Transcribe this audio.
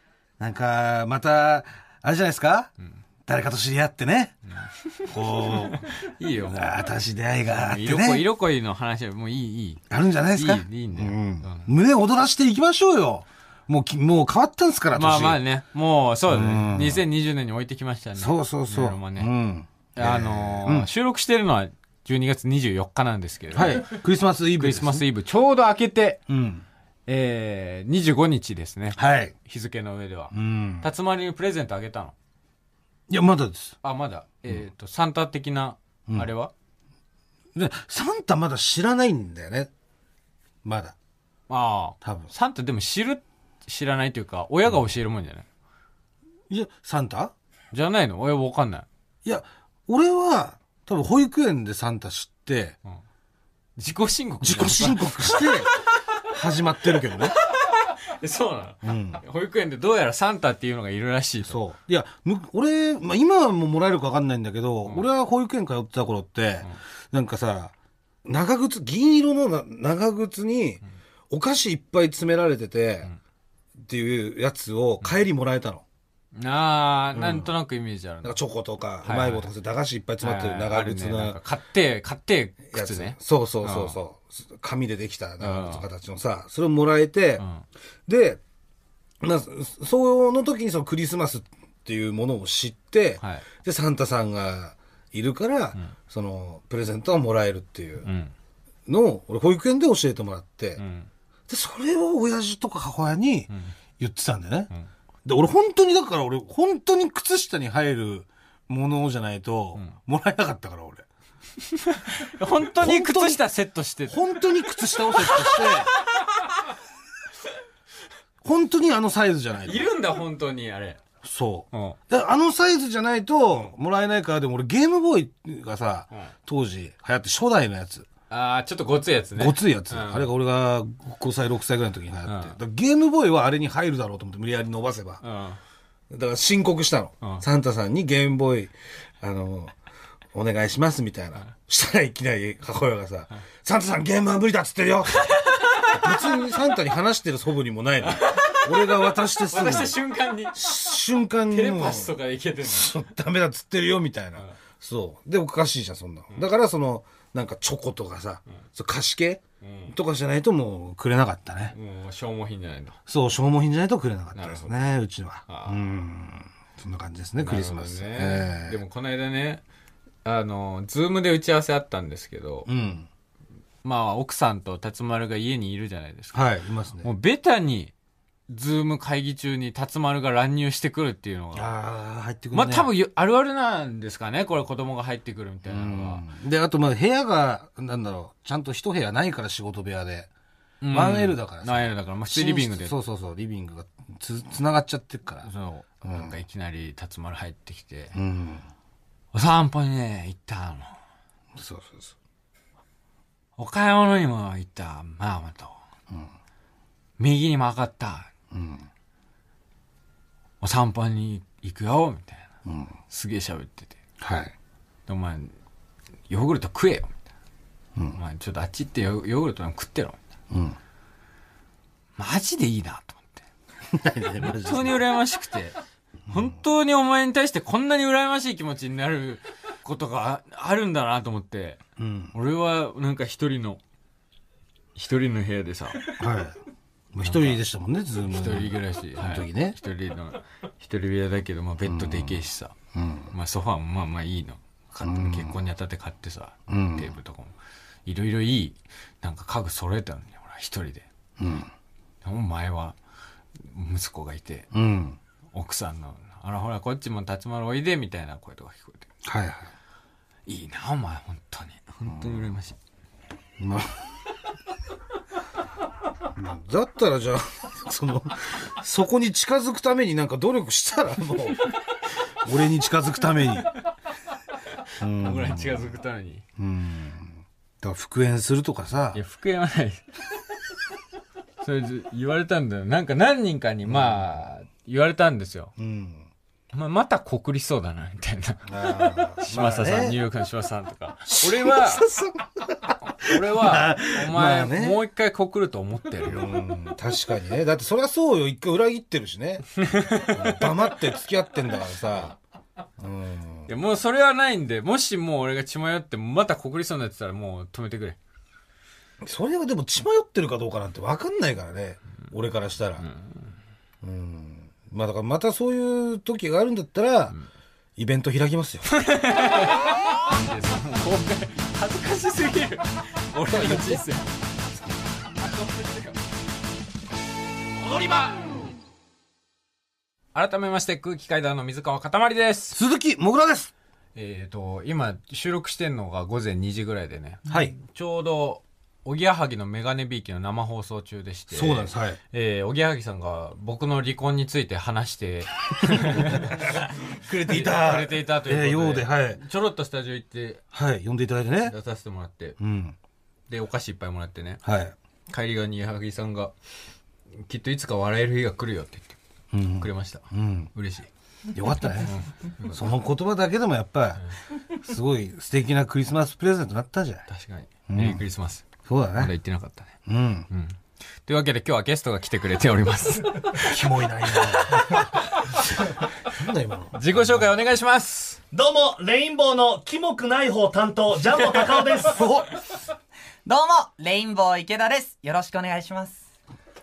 なんかまたあれじゃないですか、誰かと知り合ってね、こうい、いよもう新しい出会いがあって色恋ね色恋の話はもういいいいあるんじゃないでいすかいいいんだよ、うん胸躍らしていきましょうよもうきもう変わったんですから年まあまあねもうそうだね、うん2020年に置いてきましたねそうそうそう、メロマねうんあのー収録してるのは12月24日なんですけれども、はいクリスマスイブクでリすスマスイブちょうど明けて、うんえー、25日ですねはい日付の上ではうん辰丸にプレゼントあげたのいやまだですあまだえっ、とサンタ的なあれは、でサンタまだ知らないんだよねまだああ多分サンタでも知る知らないというか親が教えるもんじゃない、いやサンタじゃないの親わかんないいや、俺は、多分保育園でサンタ知って、自己申告自己申告して、始まってるけどね。告 そうなうの、ん。保育園でどうやらサンタっていうのがいるらしいとそう。いや、む俺、まあ、今はもうもらえるか分かんないんだけど、俺は保育園通ってた頃って、なんかさ、長靴、銀色のな長靴に、お菓子いっぱい詰められてて、っていうやつを帰りもらえたの。ああ、なんとなくイメージあるなんなかチョコとはか、ういはまいい棒とか、駄菓子いっぱい詰まってるはいは長いあ靴ねなのんか買って、買って、やつ靴ね。そうそうそうそう。紙でできた長靴の形のさ、それをもらえて、うん。で、まあ、そその時にそのクリスマスっていうものを知って、はいで、サンタさんがいるから、その、プレゼントはもらえるっていううん。のを、俺、保育園で教えてもらって、うん。で、それを親父とか母親にん言ってたんだよね。んで、俺、本当に、だから俺、本当に靴下に入るものじゃないと、もらえなかったから、俺。本当に靴下セットして、本当に靴下をセット して、本当にあのサイズじゃないとい。るんだ、本当に、あれ。そう。うん。だからあのサイズじゃないともらえないから、でも俺ゲームボーイがさ、ん当時流行って初代のやつ、ああ、ちょっとごついやつね。ごついやつ、うんあれが俺が5歳、6歳ぐらいの時に流行って、うんだからゲームボーイはあれに入るだろうと思って無理やり伸ばせばう、ん。だから申告したの、うんサンタさんにゲームボーイ、あの、お願いしますみたいな。したらいきなり母親がさ、サンタさんゲームは無理だっつってるよ別にサンタに話してる素振りもないの。俺が渡してすぐ渡した瞬間に、瞬間にもテうレパスとかでいけてるそうダメだっつってるよみたいな、そうでおかしいじゃんそんなの、だからそのなんかチョコとかさ、そう菓子系とかじゃないともうくれなかったね、の。もう消耗品じゃないの。そう消耗品じゃないとくれなかったですなねうちはあーうんそんな感じですねクリスマス、なるほどねえ。えでも、この間ね、あの、ズームで打ち合わせあったんですけど、うんまあ、奥さんと辰丸が家にいるじゃないですか。はいいますねもう、ベタに、ズーム会議中に辰丸が乱入してくるっていうのが。ああ入ってくる、ね、まあ多分よあるあるなんですかねこれ子供が入ってくるみたいなのは、うんであとまあ部屋がなんだろうちゃんと一部屋ないから仕事部屋でうん 1L だからさ 1L だから、まあ、普通にリビングでそうそうそうリビングがつつながっちゃってるからそうなんかいきなり辰丸入ってきて、うんお散歩にね行ったのそうそうそうお買い物にも行ったママと、右に曲がった、お散歩に行くよみたいな、すげえ喋っててはいでお前ヨーグルト食えよみたいな、お前ちょっとあっち行ってヨヨーグルトでも食ってろみたいな、マジでいいなと思って 本当本に羨ましくて、本当にお前に対してこんなに羨ましい気持ちになることがああるんだなと思って、うん。俺はなんか一人の、一人の部屋でさ、はい。まあ一人でしたもんね、ズーム。一人暮らし、の時ね一人の、一人部屋だけど、まあベッドでけえしさ、うん。まあソファーもまあまあいいの。買って結婚にあたって買ってさ、うんテーブルとかも。いろいろいい、なんか家具揃えたのに、ほら、一人で。うん。お前は、息子がいて、うん。奥さんの、あらほら、こっちも立ち回ろうおいで、みたいな声とか聞こえて。はいはいいな、お前、本当に。本当に羨ましい。い。まあ。まあだったらじゃあ、その、そこに近づくためになんか努力したらもう、俺に近づくために。うん。僕らに近づくために。うん。だから復縁するとかさいや、、復縁はない。それ言われたんだよ。なんか何人かに、まあ、言われたんですよ。うん。まあ、また告りそうだな、みたいな。ああ嶋佐さん、ニューヨークの嶋佐さんとか。 俺は、俺まはあ、おま前、あねもう一回告ると思ってるよ。うん確かにね。だってそりゃそうよ。一回裏切ってるしね。黙って付き合ってんだからさ。うんい。や、もうそれはないんで、もしもう俺が血迷って、また告りそうになってたら、もう止めてくれ。それはでも血迷ってるかどうかなんて分かんないからね。俺からしたら。うん。まあだからまたそういう時があるんだったら、イベント開き ますよ。いやその公開恥ずかしすぎる俺の人生踊り場改めまして空気階段の水川かたまりです鈴木もぐらです。えっ、と今収録してんのが午前2時ぐらいでねはい。ちょうどおぎやはぎのメガネビーキの生放送中でしてそうなんです。はい。えー、おぎやはぎさんが僕の離婚について話して くれていくれていたということでえーようで、はい。ちょろっとスタジオ行ってはい。呼んでいただいてね。出させてもらってうん。でお菓子いっぱいもらってねはい。帰りがに矢作さんが「きっといつか笑える日が来るよ」って言ってうんく。れました、うん。嬉しいよかったね。その言葉だけでもやっぱ、すごい素敵なクリスマスプレゼントになったじゃない。確かにうんメリークリスマス、そうだまだね。言ってなかったねうん。うんというわけで今日はゲストが来てくれておりますキモいな、今の。 なんだ今の。自己紹介お願いしますどうも、レインボーのキモくない方担当、ジャンボ高尾 です。どうも、レインボー池田です。よろしくお願いし ます。